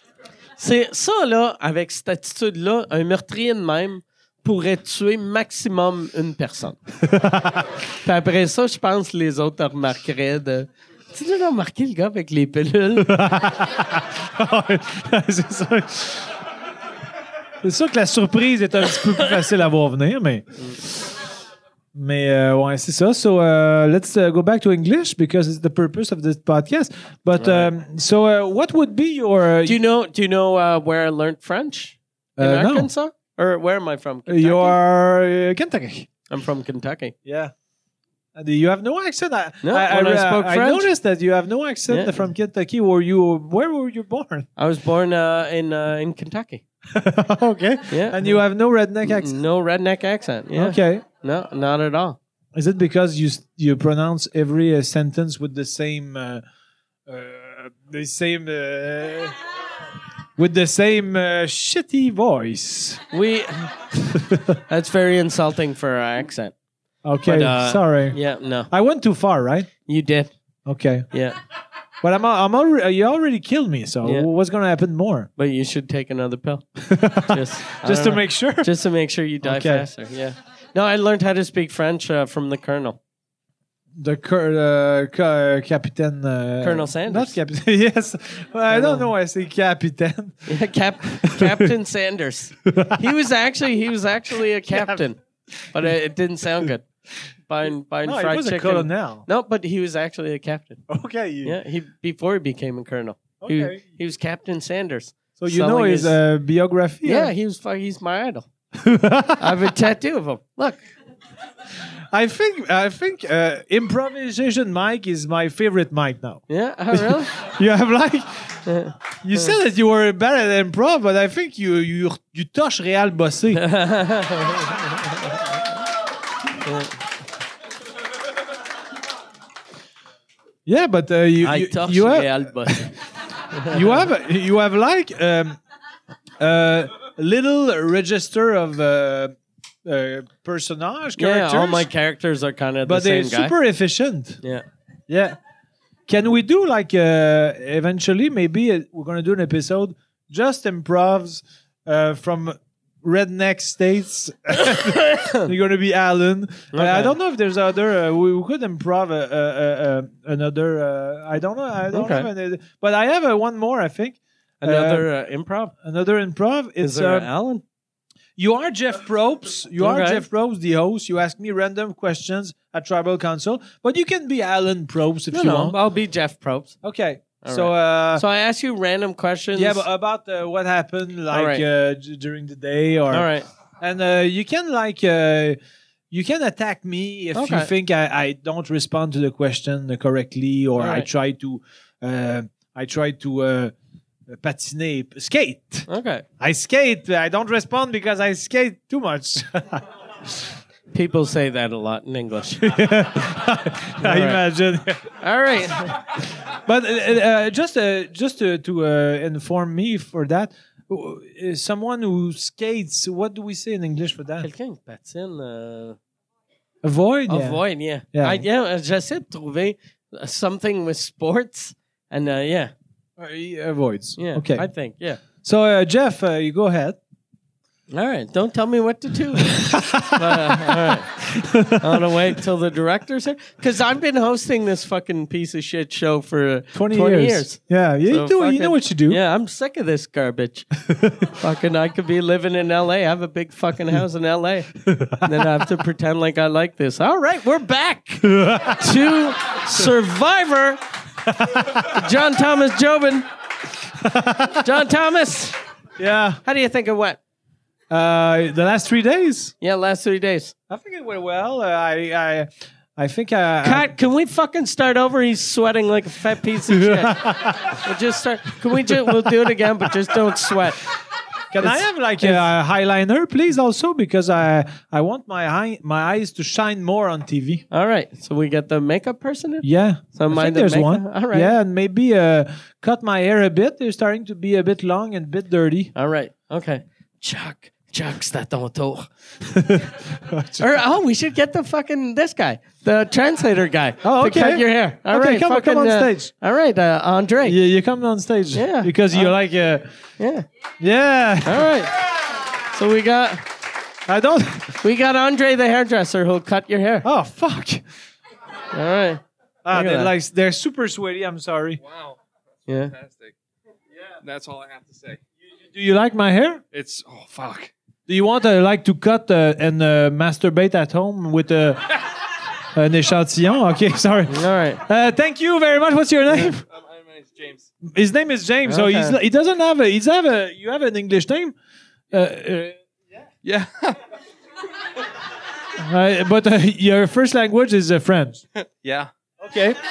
c'est ça, là, avec cette attitude-là, un meurtrier de même pourrait tuer maximum une personne. Puis après ça, je pense que les autres remarqueraient de. Tu l'as remarqué, le gars, avec les pilules? Ah, c'est sûr. C'est sûr que la surprise est un petit peu plus facile à voir venir, mais. Mais euh, ouais, c'est ça. So uh, let's uh, go back to English because it's the purpose of this podcast. But um, so uh, what would be your uh, Do you know? Do you know uh, where I learned French? In Uh, no. Arkansas, or where am I from? Uh, Kentucky? your uh, Kentucky? I'm from Kentucky. Yeah. And you have no accent. I, No, I, when I spoke I French. noticed that you have no accent Yeah. from Kentucky. Were you? Where were you born? I was born uh, in uh, in Kentucky. okay. Yeah, And you have no redneck accent. no redneck accent. Yeah, Okay. no, not at all. Is it because you s- you pronounce every uh, sentence with the same uh, uh, the same uh, with the same uh, shitty voice? We that's very insulting for our accent. Okay, But, uh, sorry. Yeah, no, I went too far, right? you did. Okay, Yeah, but I'm al- I'm already, you already killed me. So Yeah. what's gonna happen more? but you should take another pill just I Just don't to know. make sure. just to make sure you die Okay. faster. Yeah. No, I learned how to speak French uh, from the colonel. The cur- uh, ca- Captain uh, Colonel Sanders. Not Captain. yes, I don't know. why I say Captain. Yeah, Cap- Captain Sanders. He was actually he was actually a captain, but it, it didn't sound good. Buying buying No, fried it was chicken. a colonel. No, but he was actually a captain. Okay, you, Yeah, he before he became a colonel. He, Okay. he was Captain Sanders. So you know Selling his his- uh, biography. Yeah, huh? he was. fu- He's my idol. I have a tattoo of him. Look, I think I think uh, improvisation mic is my favorite mic now. yeah, oh, really? You have like you said that you were bad at improv, but I think you you you touch real bossy. yeah, but uh, you I you, touch you have real button. you have you have like um, uh, little register of uh, uh, personage characters, Yeah, all my characters are kind of the but they're same guy. super efficient. Yeah. Yeah. Can we do like uh, eventually maybe uh, we're gonna do an episode just improvs uh, from redneck states. You're gonna be Alan. Uh, I Okay. don't know if there's other. Uh, we, we could improv uh, uh, uh, another. Uh, I don't know. I don't Okay. have any, but I have uh, one more. I think Another uh, improv. another improv. It's Is there um, an Alan? you are Jeff Probst. You are Okay. Jeff Probst, the host. You ask me random questions at Tribal Council, but you can be Alan Probst if No, you no, want. I'll be Jeff Probst. Okay. All so, uh, So I ask you random questions. yeah, but about uh, what happened like right. uh, d- during the day or all right. and uh, you can like uh, you can attack me if you Okay. think I, I don't respond to the question correctly or All I right. try to uh, I try to uh, patiner skate. Okay. I skate. I don't respond because I skate too much. People say that a lot in English. I imagine. all right. But uh, uh, just uh, just to, to uh, inform me for that, w- uh, someone who skates, what do we say in English for that? Quelqu'un qui patine. euh, Avoid. yeah. Avoid, yeah. Yeah. I, yeah uh, J'essaie de trouver uh, something with sports. And uh, yeah, Uh, he avoids. yeah. Okay. I think, yeah. so uh, Jeff, uh, you go ahead. All right. Don't tell me what to do. But, uh, all right. I want to wait till the director's here. Because I've been hosting this fucking piece of shit show for uh, 20, 20, years. years. Yeah, you So do. you fucking- know what you do. Yeah, I'm sick of this garbage. fucking, I could be living in LA. I have a big fucking house in LA. And then I have to pretend like I like this. All right, we're back to Survivor. John Thomas Jobin. John Thomas, Yeah. how do you think it went? Uh, the last three days, Yeah, last three days. I think it went well. Uh, I, I, I think uh, I. I Pat, can we fucking start over? He's sweating like a fat piece of shit. we'll just start. Can we just? We'll do it again, but just don't sweat. can I it's- have like a highliner, please, also because I I want my eye, my eyes to shine more on TV. All right. So we got the makeup person. In? Yeah, So I mind think the there's makeup? one. All right. Yeah, and maybe uh, cut my hair a bit. They're starting to be a bit long and a bit dirty. All right. Okay. Chuck. Chuck, c'est à ton tour. or, oh, we should get the fucking, this guy, the translator guy. Oh, To okay. cut your hair. All Okay, right, come- come fucking, on uh, stage. all right, uh, Andre. You, you come on stage. Yeah. Because you're like, uh, yeah. yeah. All right. So we got I don't. we got Andre the hairdresser who'll cut your hair. Oh fuck. All right. Ah, Look at they're that. like they're super sweaty. I'm sorry. Wow, Yeah. fantastic. Yeah. That's all I have to say. Do you like my hair? It's oh fuck. Do you want uh, like to cut uh, and uh, masturbate at home with uh, an échantillon? Okay, sorry. All right. Uh, thank you very much. What's your name? Um, my name is James. His name is James. So he's, Okay. he doesn't have a. He's have a. You have an English name. Uh, uh, Yeah. uh, but uh, your first language is uh, French. yeah. Okay.